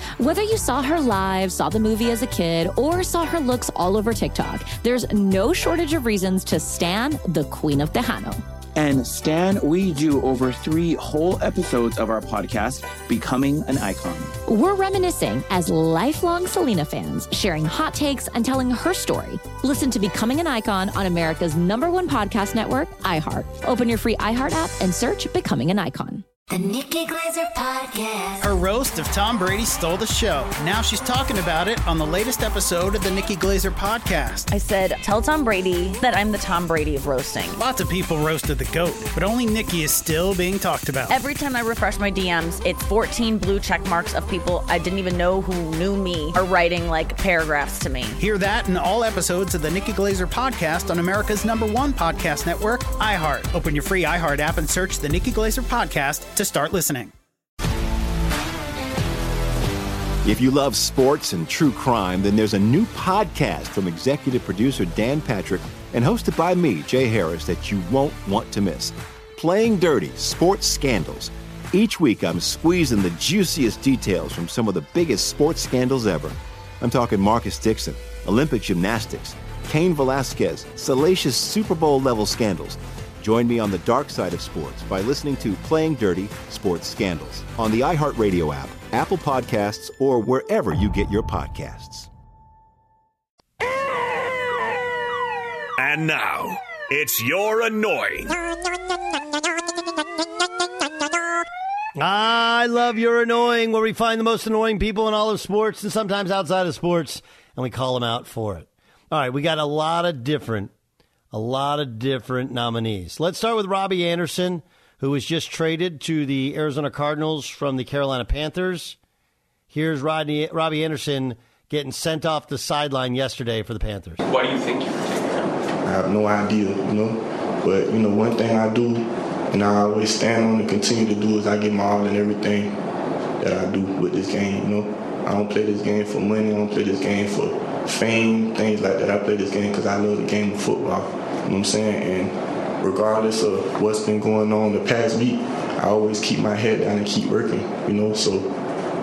Whether you saw her live, saw the movie as a kid, or saw her looks all over TikTok, there's no shortage of reasons to stan the Queen of Tejano. And Stan, we do over three whole episodes of our podcast, Becoming an Icon. We're reminiscing as lifelong Selena fans, sharing hot takes and telling her story. Listen to Becoming an Icon on America's number one podcast network, iHeart. Open your free iHeart app and search Becoming an Icon. The Nikki Glazer Podcast. Her roast of Tom Brady stole the show. Now she's talking about it on the latest episode of the Nikki Glazer Podcast. I said, tell Tom Brady that I'm the Tom Brady of roasting. Lots of people roasted the GOAT, but only Nikki is still being talked about. Every time I refresh my DMs, it's 14 blue check marks of people I didn't even know who knew me are writing like paragraphs to me. Hear that in all episodes of the Nikki Glazer Podcast on America's number one podcast network, iHeart. Open your free iHeart app and search the Nikki Glazer Podcast to start listening. If you love sports and true crime, then there's a new podcast from executive producer Dan Patrick and hosted by me, Jay Harris, that you won't want to miss. Playing Dirty Sports Scandals. Each week, I'm squeezing the juiciest details from some of the biggest sports scandals ever. I'm talking Marcus Dixon, Olympic gymnastics, Cain Velasquez, salacious Super Bowl level scandals. Join me on the dark side of sports by listening to Playing Dirty Sports Scandals on the iHeartRadio app, Apple Podcasts, or wherever you get your podcasts. And now, it's your annoying. I love You're Annoying, where we find the most annoying people in all of sports and sometimes outside of sports, and we call them out for it. All right, we got a lot of different, a lot of different nominees. Let's start with Robbie Anderson, who was just traded to the Arizona Cardinals from the Carolina Panthers. Here's Rodney, Robbie Anderson getting sent off the sideline yesterday for the Panthers. Why do you think you were taken out? I have no idea, you know. But, you know, one thing I do and I always stand on and continue to do is I give my all in everything that I do with this game, you know. I don't play this game for money, I don't play this game for fame, things like that. I play this game because I love the game of football. You know what I'm saying? And regardless of what's been going on the past week, I always keep my head down and keep working, you know. So